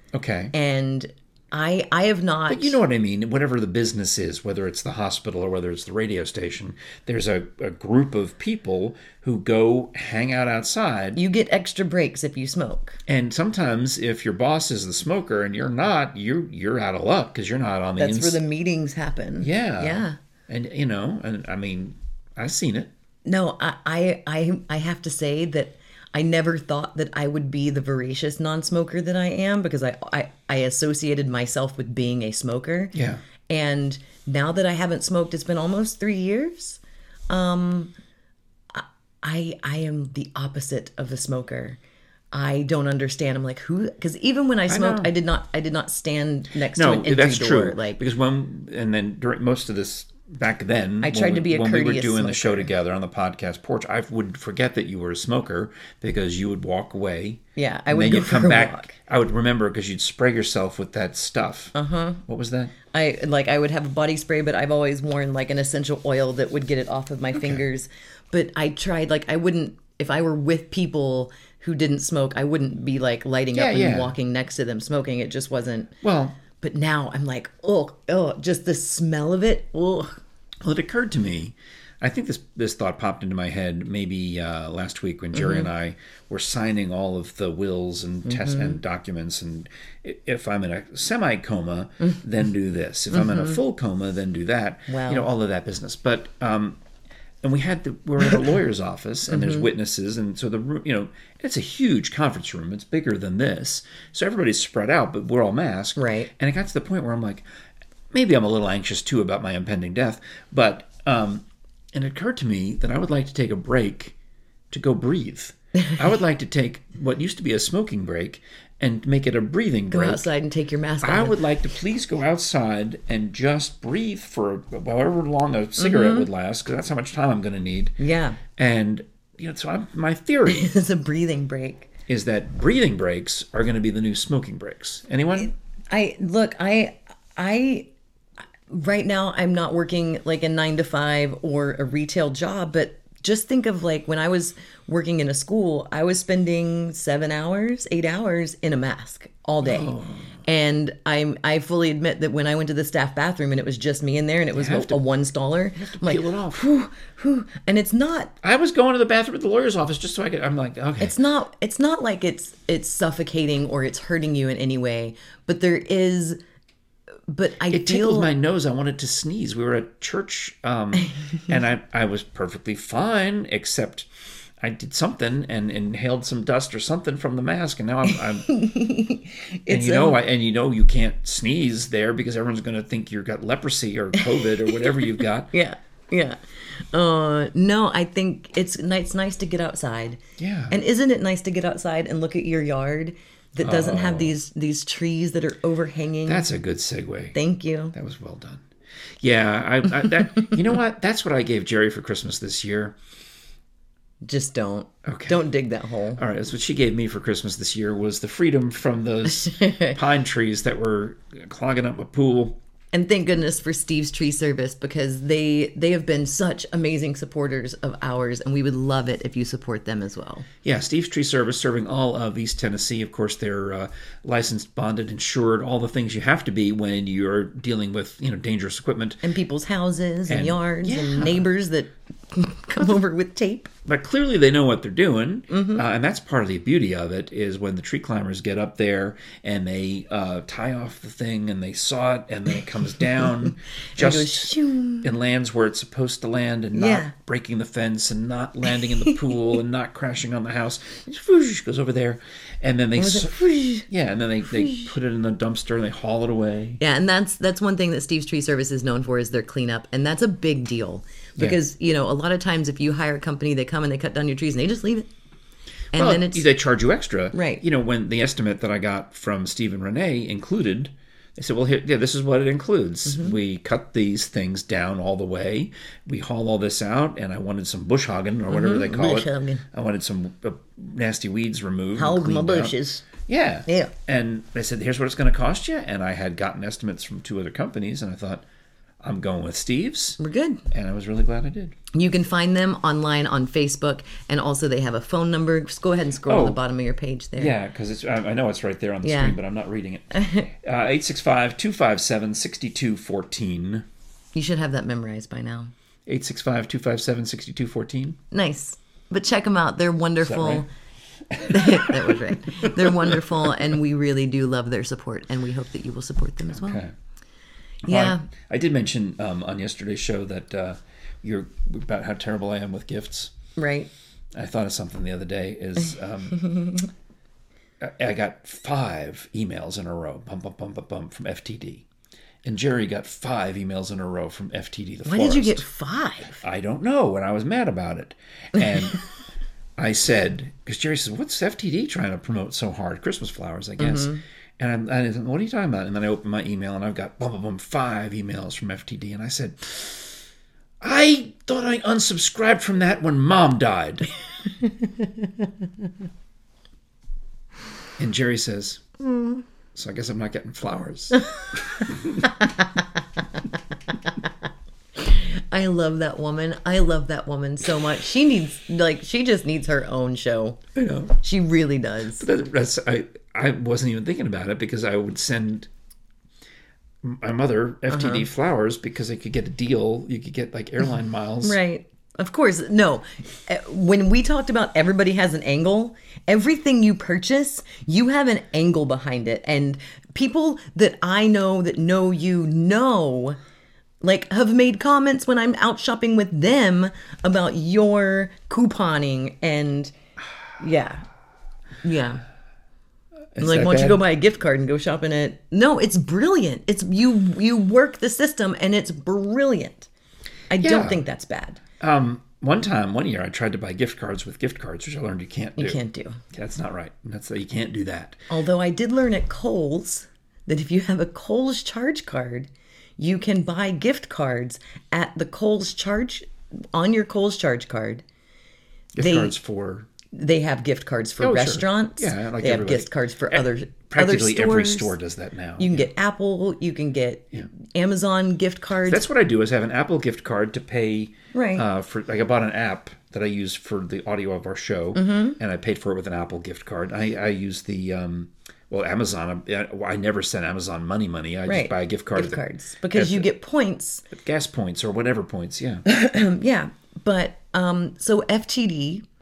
Okay. And I I have not You know what I mean? Whatever the business is, whether it's the hospital or whether it's the radio station, there's a, a group of people who go hang out outside. you get extra breaks if you smoke. And sometimes, if your boss is the smoker and you're not, you're you're out of luck because you're not on the. That's ins- where the meetings happen. yeah Yeah. And you know, and I mean, I've seen it. No, I I I, I have to say that I never thought that I would be the voracious non-smoker that I am because I I, I associated myself with being a smoker. Yeah. And now that I haven't smoked, it's been almost three years. Um, I I am the opposite of a smoker. I don't understand. I'm like who? Because even when I smoked, I, know. did not I did not stand next to No, an entry that's door. true. Like because when and then during most of this back then, I tried to be a when we were courteous doing the show smoker. together on the podcast porch. I would forget that you were a smoker because you would walk away. yeah, I And would then go you'd for come a back. walk. I would remember because you'd spray yourself with that stuff. Uh Uh-huh. huh. What was that? I like I would have a body spray, but I've always worn like an essential oil that would get it off of my fingers. But I tried like I wouldn't if I were with people who didn't smoke, I wouldn't be like lighting Yeah, up and yeah. walking next to them smoking. It just wasn't. Well, But now I'm like, oh, oh, just the smell of it. Oh, Well, it occurred to me. I think this this thought popped into my head maybe uh, last week when Jerry and I were signing all of the wills and test and documents. And i- if I'm in a semi coma, then do this. If I'm in a full coma, then do that. Wow. You know all of that business. But um, and we had the we were at a lawyer's office and Mm-hmm. there's witnesses and so the room you know it's a huge conference room it's bigger than this so everybody's spread out but we're all masked Right. and it got to the point where i'm like maybe i'm a little anxious too about my impending death but um and it occurred to me that i would like to take a break to go breathe i would like to take what used to be a smoking break and make it a breathing go break outside and take your mask I off. would like to please go outside and just breathe for however long a cigarette Mm-hmm. would last, because that's how much time I'm going to need. yeah, And you know, so I'm, my theory it's a breathing break. is that breathing breaks are going to be the new smoking breaks. Anyone? I look, I I right now I'm not working like a 9 to 5 or a retail job, but just think of like when I was working in a school, I was spending 7 hours, 8 hours in a mask all day. Oh. And I'm I fully admit that when I went to the staff bathroom and it was just me in there and it was a, a one staller, I'm like, Peel it off. "Whew, whew." and it's not I was going to the bathroom at the lawyer's office just so I could. I'm like, okay, it's not it's not like it's it's suffocating or it's hurting you in any way but there is but i it feel tickled my nose. I wanted to sneeze. We were at church, um, and I I was perfectly fine, except I did something and inhaled some dust or something from the mask, and now I'm, I'm and It's, you know, um, I, and you know, you can't sneeze there because everyone's going to think you've got leprosy or COVID or whatever you've got. yeah, yeah. Uh, no, I think it's ni- it's nice to get outside. Yeah. And isn't it nice to get outside and look at your yard that doesn't Oh. have these these trees that are overhanging? That's a good segue. Thank you. That was well done. Yeah, I, I that you know what? That's what I gave Jerry for Christmas this year. Just don't. Okay. Don't dig that hole. All right, that's what she gave me for Christmas this year was the freedom from those pine trees that were clogging up a pool. And thank goodness for Steve's Tree Service because they they have been such amazing supporters of ours, and we would love it if you support them as well. Yeah, Steve's Tree Service serving all of East Tennessee. Of course, they're uh, licensed, bonded, insured, all the things you have to be when you're dealing with you know dangerous equipment. And people's houses and, And- yards and yeah. neighbors that come over with tape. but clearly they know what they're doing Mm-hmm. uh, and that's part of the beauty of it is when the tree climbers get up there and they uh, tie off the thing and they saw it and then it comes down It goes just shoo. and lands where it's supposed to land and not Yeah. breaking the fence and not landing in the pool and not crashing on the house it just whoosh, goes over there and then they s- yeah and then they, they put it in the dumpster and they haul it away Yeah, and that's that's one thing that Steve's Tree Service is known for is their cleanup, and that's a big deal because you know a lot of times if you hire a company, they come and they cut down your trees and they just leave it, and Well, then it's they charge you extra, Right. You know, when the estimate that I got from Steve and Renee included, they said, "Well, here, yeah, this is what it includes. Mm-hmm. We cut these things down all the way. We haul all this out, and I wanted some bush hogging or whatever they call Mm-hmm. bush it. hogging. I wanted some uh, nasty weeds removed. and hog my cleaned out. bushes. Yeah, Yeah. And they said, "Here's what it's going to cost you." And I had gotten estimates from two other companies, and I thought, "I'm going with Steve's," We're good. and I was really glad I did. You can find them online on Facebook, and also they have a phone number. Just go ahead and scroll on Oh. the bottom of your page there. Yeah, because it's I I know it's right there on the Yeah. screen, but I'm not reading it. Uh, 865 257 6214. You should have that memorized by now. 865 257 6214. Nice. But check them out. They're wonderful. right? That, was right. They're wonderful, and we really do love their support, and we hope that you will support them as well. Okay. Yeah. Um, I did mention um, on yesterday's show that uh, you're about how terrible I am with gifts. Right. I thought of something the other day is um, I, I got five emails in a row, bump, bump, bump, bump, bump, from FTD. And Jerry got five emails in a row from FTD. The Why did you get five? I don't know, and I was mad about it. And I said, because Jerry says, "What's FTD trying to promote so hard? Christmas flowers, I guess." And I'm, I said, "What are you talking about?" And then I opened my email, and I've got bum bum bum five emails from FTD, and I said, "I thought I unsubscribed from that when Mom died." and Jerry says, "So I guess I'm not getting flowers." I love that woman. I love that woman so much. She needs like she just needs her own show. I know. She really does. That- That's, I, I wasn't even thinking about it because I would send my mother Uh-huh. FTD flowers because I could get a deal. You could get like airline miles. Right. Of course. No. Uh, When we talked about everybody has an angle, everything you purchase, you have an angle behind it. And people that I know that know you know like have made comments when I'm out shopping with them about your couponing and yeah. Yeah. Is like that why don't you bad? go buy a gift card and go shopping at no it's brilliant it's you you work the system and it's brilliant i don't Yeah. think that's bad Um, one time, one year, I tried to buy gift cards with gift cards, which I learned you can't do. you can't do That's not right. That's you can't do that. although i did learn at kohl's that if you have a kohl's charge card you can buy gift cards at the kohl's charge on your kohl's charge card Gift They- cards for they have gift cards for Oh, sure. restaurants Yeah, like they have everybody- gift cards for e- other practically other every stores. store does that now. you can get apple you can get amazon gift cards That's what I do is have an Apple gift card to pay Right. uh, for like I bought an app that I use for the audio of our show Mm-hmm. and I paid for it with an Apple gift card. I, I use the um, well Amazon I, I never send Amazon money money. I just buy a gift card gift at the- cards because at you get points the gas points or whatever points, yeah. yeah but um so ftd